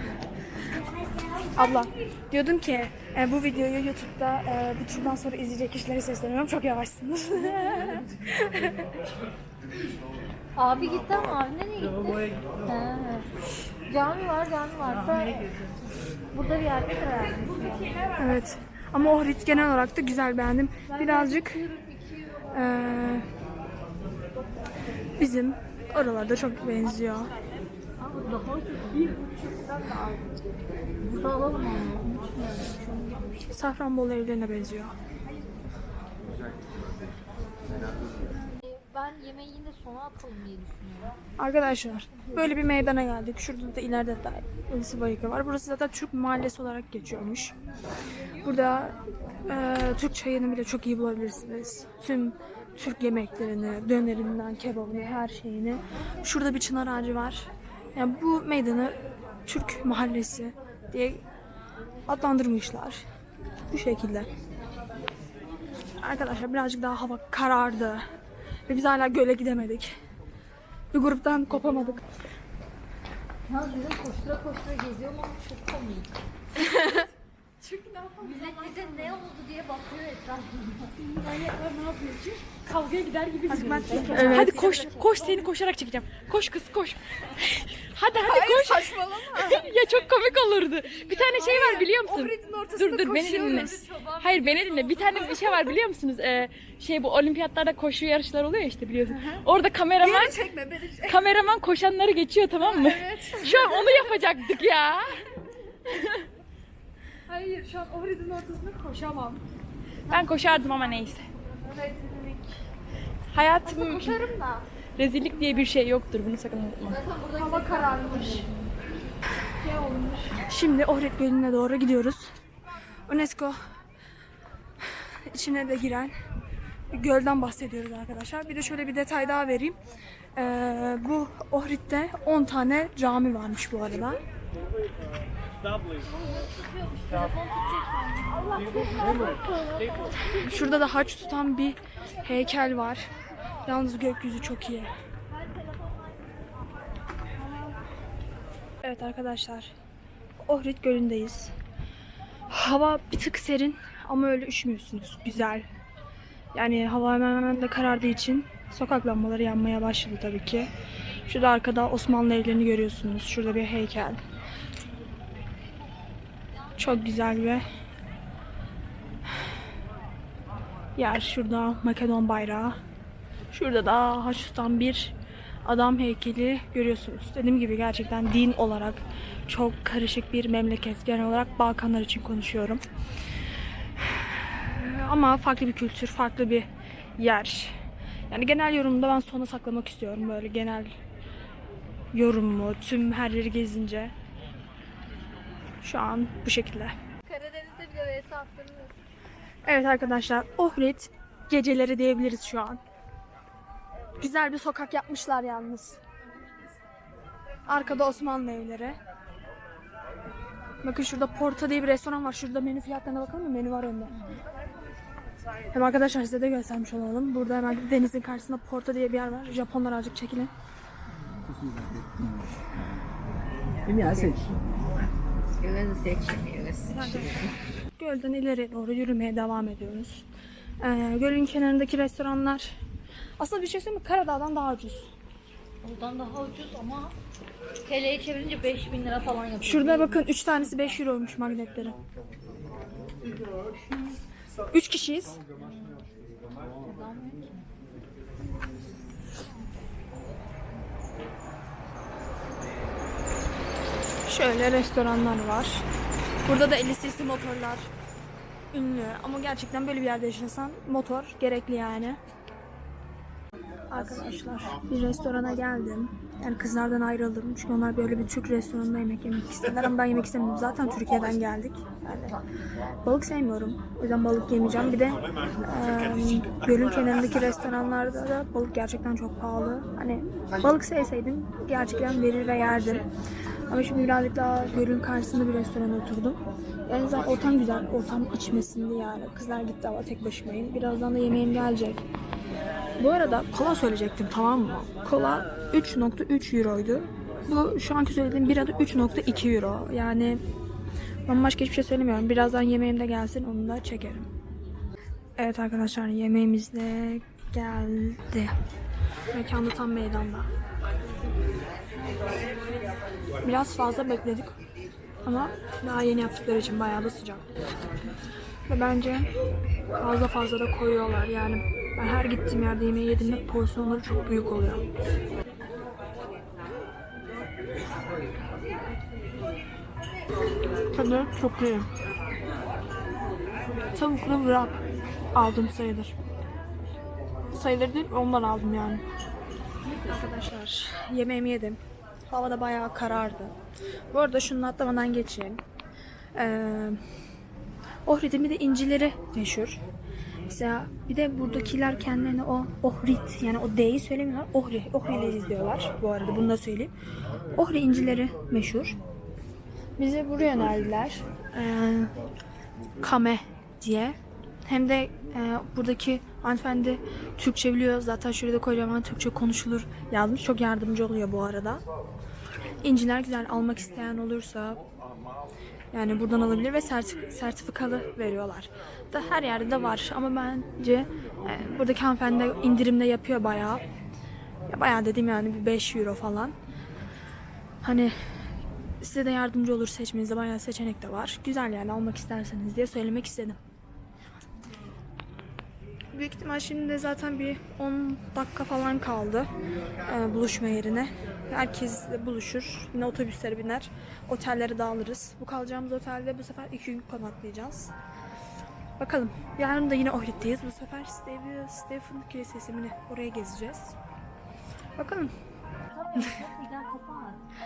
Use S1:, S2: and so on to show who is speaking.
S1: Abla diyordum ki e, bu videoyu YouTube'da e, bu turdan sonra izleyecek kişilere sesleniyorum. Çok yavaşsınız.
S2: Abi gitti ama abi nereye gitti? He. Cami var, cami varsa burada bir yerde herhalde.
S1: evet. Ama Ohrid genel olarak da güzel beğendim. Birazcık e, bizim oralarda çok benziyor.
S2: Daha ucuz. Bir buçuktan da az.
S1: Safranbolu evlerine benziyor.
S2: Ben yemeği yine sona atalım diye düşünüyorum.
S1: Arkadaşlar böyle bir meydana geldik. Şurada da ileride de Elisi Bayıkı var. Burası zaten Türk mahallesi olarak geçiyormuş. Burada e, Türk çayını bile çok iyi bulabilirsiniz. Tüm Türk yemeklerini, dönerinden kebabını, her şeyini. Şurada bir çınar ağacı var. Yani bu meydanı Türk mahallesi diye adlandırmışlar. Bu şekilde. Arkadaşlar birazcık daha hava karardı. Ve biz hala göle gidemedik. Bir gruptan kopamadık.
S2: Ya bizim koştura koştura geziyor ama çok komik.
S3: Çünkü ne yapalım?
S2: Millet bize ne oldu diye bakıyor etrafında.
S3: Manyaklar ne yapıyor ki? Kavgaya gider gibi gidiyoruz.
S1: Evet.
S3: Hadi koş, koş seni koşarak çekeceğim. Koş kız koş. hadi hadi koş.
S1: Saçmalama.
S3: ya çok komik olurdu. Bir tane şey var biliyor musun?
S1: Ortasında
S3: Dur dur beni dinle.
S1: koşuyoruz.
S3: Hayır beni dinle. Bir tane bir şey var biliyor musunuz? Ee, şey bu olimpiyatlarda koşu yarışları oluyor ya işte biliyorsun. Orada kameraman
S1: Beni çekme beni çekme.
S3: kameraman koşanları geçiyor tamam mı? Şu an onu yapacaktık ya.
S1: Hayır şu an Ohrid'in ortasında koşamam.
S3: Ben koşardım ama neyse. Hayatım
S1: Koşarım da.
S3: rezillik diye bir şey yoktur. Bunu sakın unutma.
S1: Hava kararmış. Ne olmuş? Şimdi Ohrid Gölü'ne doğru gidiyoruz. UNESCO içine de giren bir gölden bahsediyoruz arkadaşlar. Bir de şöyle bir detay daha vereyim. Ee, bu Ohrid'de 10 tane cami varmış bu arada. Şurada da haç tutan bir heykel var. Yalnız gökyüzü çok iyi. Evet arkadaşlar. Ohrid Gölü'ndeyiz. Hava bir tık serin ama öyle üşümüyorsunuz. Güzel. Yani hava hemen hemen de karardığı için sokak lambaları yanmaya başladı tabii ki. Şurada arkada Osmanlı evlerini görüyorsunuz. Şurada bir heykel. Çok güzel ve yer. Şurada Makedon bayrağı. Şurada da haç tutan bir adam heykeli görüyorsunuz. Dediğim gibi gerçekten din olarak çok karışık bir memleket. Genel olarak Balkanlar için konuşuyorum. Ama farklı bir kültür, farklı bir yer. Yani genel yorumda ben sona saklamak istiyorum. Böyle genel yorumumu tüm her yeri gezince. Şu an bu şekilde.
S2: Karadeniz'de bile vs attırmıyor.
S1: Evet arkadaşlar Ohrid geceleri diyebiliriz şu an. Güzel bir sokak yapmışlar yalnız. Arkada Osmanlı evleri. Bakın şurada Porta diye bir restoran var. Şurada menü fiyatlarına bakalım mı? Menü var önde. Hem arkadaşlar size de göstermiş olalım. Burada hemen denizin karşısında Porta diye bir yer var. Japonlar azıcık çekilin. Gölden ileri doğru yürümeye devam ediyoruz. Ee, gölün kenarındaki restoranlar aslında bir şey söyleyeyim mi? Karadağ'dan daha ucuz.
S2: Oradan daha ucuz ama TL'ye çevirince 5000 lira falan yapıyor.
S1: Şurada bakın 3 tanesi 5 euroymuş magnetleri. 3 kişiyiz. Şöyle restoranlar var. Burada da LCC motorlar ünlü ama gerçekten böyle bir yerde yaşasan motor gerekli yani. Arkadaşlar bir restorana geldim. Yani kızlardan ayrıldım. Çünkü onlar böyle bir Türk restoranında yemek yemek istediler ama ben yemek istemedim. Zaten Türkiye'den geldik. Yani balık sevmiyorum. O yüzden balık yemeyeceğim. Bir de eee gölün kenarındaki restoranlarda da balık gerçekten çok pahalı. Hani balık sevseydim gerçekten verir ve yerdim. Ama şimdi birazcık daha gölün karşısında bir restorana oturdum. Yani zaten ortam güzel. Ortam içmesindi yani. Kızlar gitti ama tek başımayım. Birazdan da yemeğim gelecek. Bu arada kola söyleyecektim tamam mı? Kola 3.3 euroydu. Bu şu anki söylediğim bir adı 3.2 euro. Yani ben başka hiçbir şey söylemiyorum. Birazdan yemeğim de gelsin onu da çekerim. Evet arkadaşlar yemeğimiz de geldi. Mekanda tam meydanda. Biraz fazla bekledik. Ama daha yeni yaptıkları için bayağı da sıcak. Ve bence fazla fazla da koyuyorlar. Yani ben her gittiğim yerde yemeği yediğimde porsiyonları çok büyük oluyor. Tadı çok iyi. Tavuklu wrap aldım sayılır. Sayılır değil, ondan aldım yani. Arkadaşlar yemeğimi yedim. Hava da bayağı karardı. Bu arada şunu atlamadan geçeyim. Ee, Ohrid'in bir de incileri meşhur. Mesela bir de buradakiler kendilerine o Ohrid yani o D'yi söylemiyorlar. Ohri, Ohri'leri diyorlar bu arada bunu da söyleyeyim. Ohri incileri meşhur. Bize buraya önerdiler. Ee, Kame diye. Hem de e, buradaki hanımefendi Türkçe biliyor. Zaten şurada da kocaman Türkçe konuşulur yazmış. Çok yardımcı oluyor bu arada. İnciler güzel almak isteyen olursa Yani buradan alabilir ve sertif- sertifikalı veriyorlar. Da her yerde de var ama bence e, buradaki hanımefendi de indirimde yapıyor bayağı. Ya bayağı dediğim yani bir 5 euro falan. Hani size de yardımcı olur seçmenizde bayağı seçenek de var. Güzel yani almak isterseniz diye söylemek istedim. Büyük ihtimal şimdi de zaten bir 10 dakika falan kaldı e, buluşma yerine. Herkes buluşur. Yine otobüslere biner. Otellere dağılırız. Bu kalacağımız otelde bu sefer 2 gün konaklayacağız. Bakalım. Yarın da yine Ohrid'deyiz. Bu sefer Steve, Stephen Kilisesi mi? Oraya gezeceğiz. Bakalım.